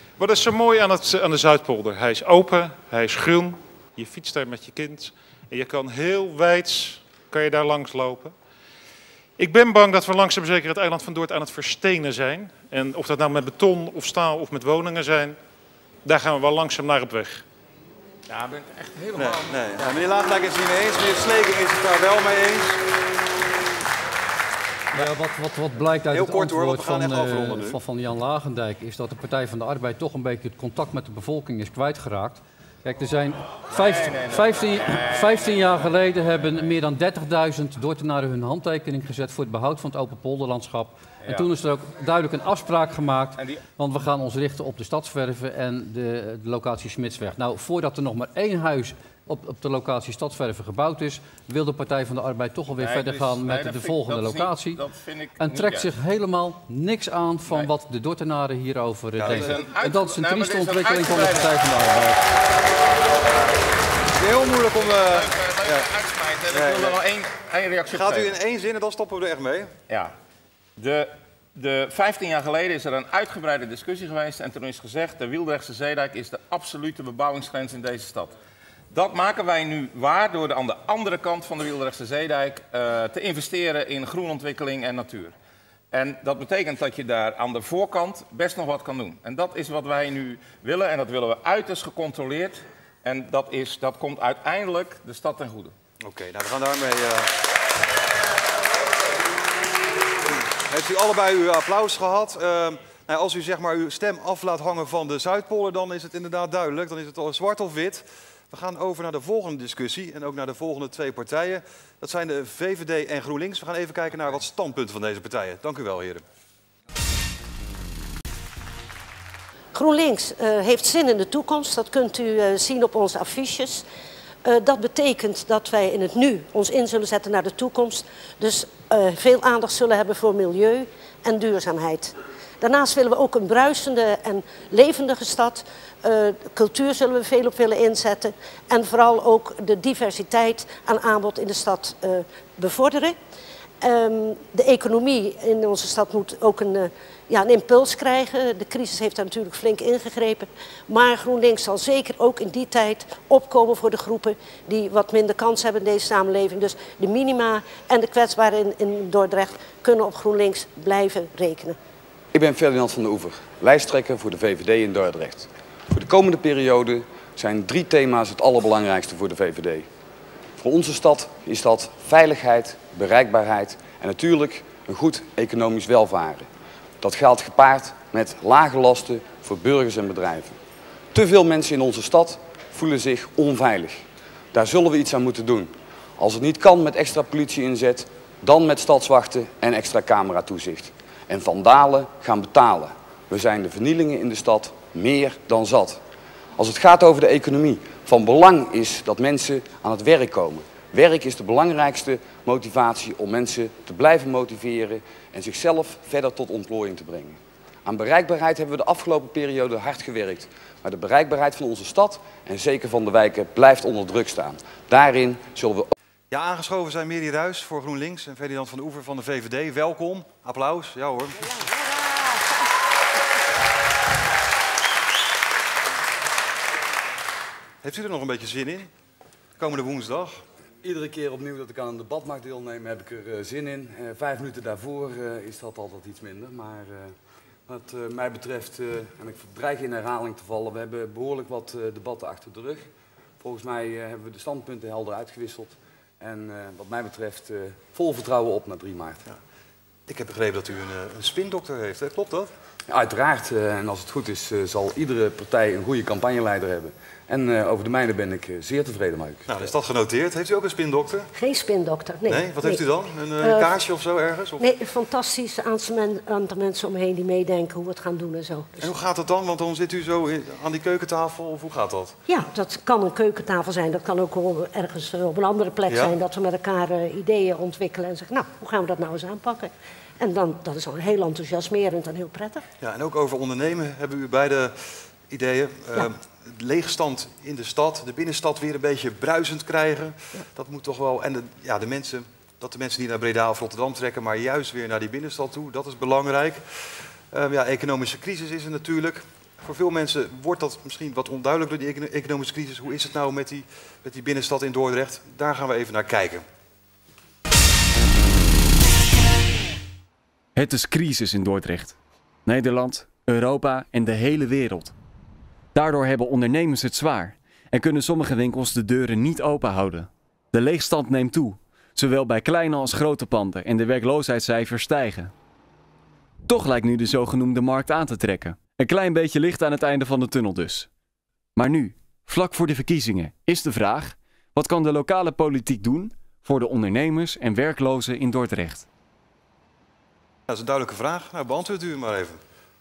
Wat is zo mooi aan, het, aan de Zuidpolder? Hij is open, hij is groen. Je fietst daar met je kind. En je kan heel wijd kan je daar langs lopen. Ik ben bang dat we langzaam zeker het eiland van Doord aan het verstenen zijn. En of dat nou met beton of staal of met woningen zijn, daar gaan we wel langzaam naar op weg. Ja, ik ben echt helemaal... Nee, nee. Ja, meneer Laatlaak is het niet mee eens. Meneer Sleking is het daar wel mee eens. Ja, wat, wat, wat blijkt uit Heel het kort antwoord van, eh, van, van Jan Lagendijk is dat de Partij van de Arbeid toch een beetje het contact met de bevolking is kwijtgeraakt. Kijk, er zijn 15, 15, 15 jaar geleden hebben meer dan 30.000 Dordtenaren hun handtekening gezet voor het behoud van het open polderlandschap. En toen is er ook duidelijk een afspraak gemaakt, die- want we gaan ons richten op de Stadsverven en de, de locatie Smitsweg. Nou, voordat er nog maar één huis op, op de locatie Stadsverven gebouwd is, wil de Partij van de Arbeid toch alweer Nee, verder dus- gaan met de ik- volgende dat is niet- locatie. dat vind ik En trekt zich helemaal niks aan van Nee. wat de Dordtenaren hierover eh, Ja, denken. dat is een En dat is een trieste ontwikkeling van de Partij van de Arbeid. Het is heel moeilijk om... eh, Ja. Ik wil er nog één, één reactie op gaat u in één zin en dan stoppen we er echt mee. Ja. De, de 15 jaar geleden is er een uitgebreide discussie geweest en toen is gezegd... de Wieldrechtse Zeedijk is de absolute bebouwingsgrens in deze stad. Dat maken wij nu waar door aan de andere kant van de Wieldrechtse Zeedijk... eh, te investeren in groenontwikkeling en natuur. En dat betekent dat je daar aan de voorkant best nog wat kan doen. En dat is wat wij nu willen en dat willen we uiterst gecontroleerd. En dat, is, dat komt uiteindelijk de stad ten goede. Oké, nou we gaan daarmee... eh, Heeft u allebei uw applaus gehad? Eh, nou, als u zeg maar uw stem af laat hangen van de Zuidpolen, dan is het inderdaad duidelijk. Dan is het al zwart of wit. We gaan over naar de volgende discussie en ook naar de volgende twee partijen. Dat zijn de VVD en GroenLinks. We gaan even kijken naar wat standpunten van deze partijen. Dank u wel, heren. GroenLinks eh, heeft zin in de toekomst. Dat kunt u eh, zien op onze affiches. Eh, dat betekent dat wij in het nu ons in zullen zetten naar de toekomst. Dus veel aandacht zullen hebben voor milieu en duurzaamheid. Daarnaast willen we ook een bruisende en levendige stad. Eh, cultuur zullen we veel op willen inzetten. En vooral ook de diversiteit aan aanbod in de stad eh, bevorderen. Ehm, de economie in onze stad moet ook een, eh, ja, een impuls krijgen. De crisis heeft daar natuurlijk flink ingegrepen. Maar GroenLinks zal zeker ook in die tijd opkomen voor de groepen die wat minder kans hebben in deze samenleving. Dus de minima en de kwetsbaren in, in Dordrecht kunnen op GroenLinks blijven rekenen. Ik ben Ferdinand van der Oever, lijsttrekker voor de VVD in Dordrecht. Voor de komende periode zijn drie thema's het allerbelangrijkste voor de VVD. Voor onze stad is dat veiligheid, bereikbaarheid en natuurlijk een goed economisch welvaren. Dat gaat gepaard met lage lasten voor burgers en bedrijven. Te veel mensen in onze stad voelen zich onveilig. Daar zullen we iets aan moeten doen. Als het niet kan met extra politie-inzet, dan met stadswachten en extra cameratoezicht. En vandalen gaan betalen. We zijn de vernielingen in de stad meer dan zat. Als het gaat over de economie, van belang is dat mensen aan het werk komen. Werk is de belangrijkste motivatie om mensen te blijven motiveren en zichzelf verder tot ontplooiing te brengen. Aan bereikbaarheid hebben we de afgelopen periode hard gewerkt. Maar de bereikbaarheid van onze stad en zeker van de wijken blijft onder druk staan. Daarin zullen we Ja, aangeschoven zijn Meri Ruis voor GroenLinks en Ferdinand van de Oever van de VVD. Welkom. Applaus. Ja hoor. Heeft u er nog een beetje zin in? Komende woensdag. Iedere keer opnieuw dat ik aan een debat mag deelnemen, heb ik er eh, zin in. Eh, vijf minuten daarvoor eh, is dat altijd iets minder. Maar eh, wat eh, mij betreft, eh, en ik dreig in herhaling te vallen, we hebben behoorlijk wat debatten achter de rug. Volgens mij hebben we de standpunten helder uitgewisseld. En eh, wat mij betreft, eh, vol vertrouwen op naar 3 maart. Ik heb begrepen dat u een, eh, een spindokter heeft. Klopt dat? Uiteraard, eh, en als het goed is, eh, zal iedere partij een goede campagneleider hebben. En eh, over de mijne ben ik zeer tevreden mee. Nou, is dat genoteerd. Heeft u ook een spindokter? Geen spindokter. Nee. Nee? Wat heeft u dan? Een kaarsje of zo ergens? Of? Nee, een fantastisch aantal men- aantal mensen omheen die meedenken hoe we het gaan doen en zo. Dus En hoe gaat dat dan? Want dan zit u zo in- aan die keukentafel of hoe gaat dat? Ja, dat kan een keukentafel zijn. Dat kan ook wel ergens op een andere plek Ja? zijn. Dat we met elkaar ideeën ontwikkelen en zeggen, nou, hoe gaan we dat nou eens aanpakken? En dan, dat is al heel enthousiasmerend en heel prettig. Ja, en ook over ondernemen hebben u beide ideeën. Eh, leegstand in de stad, de binnenstad weer een beetje bruisend krijgen. Dat moet toch wel. En de, ja, de mensen, dat de mensen niet naar Breda of Rotterdam trekken, maar juist weer naar die binnenstad toe, dat is belangrijk. Ehm, ja, economische crisis is er natuurlijk. Voor veel mensen wordt dat misschien wat onduidelijk door die econo- economische crisis. Hoe is het nou met die, met die binnenstad in Dordrecht? Daar gaan we even naar kijken. Het is crisis in Dordrecht. Nederland, Europa en de hele wereld. Daardoor hebben ondernemers het zwaar en kunnen sommige winkels de deuren niet open houden. De leegstand neemt toe, zowel bij kleine als grote panden en de werkloosheidscijfers stijgen. Toch lijkt nu de zogenoemde markt aan te trekken. Een klein beetje licht aan het einde van de tunnel dus. Maar nu, vlak voor de verkiezingen, is de vraag: wat kan de lokale politiek doen voor de ondernemers en werklozen in Dordrecht? Dat is een duidelijke vraag. Nou, beantwoord u hem maar even.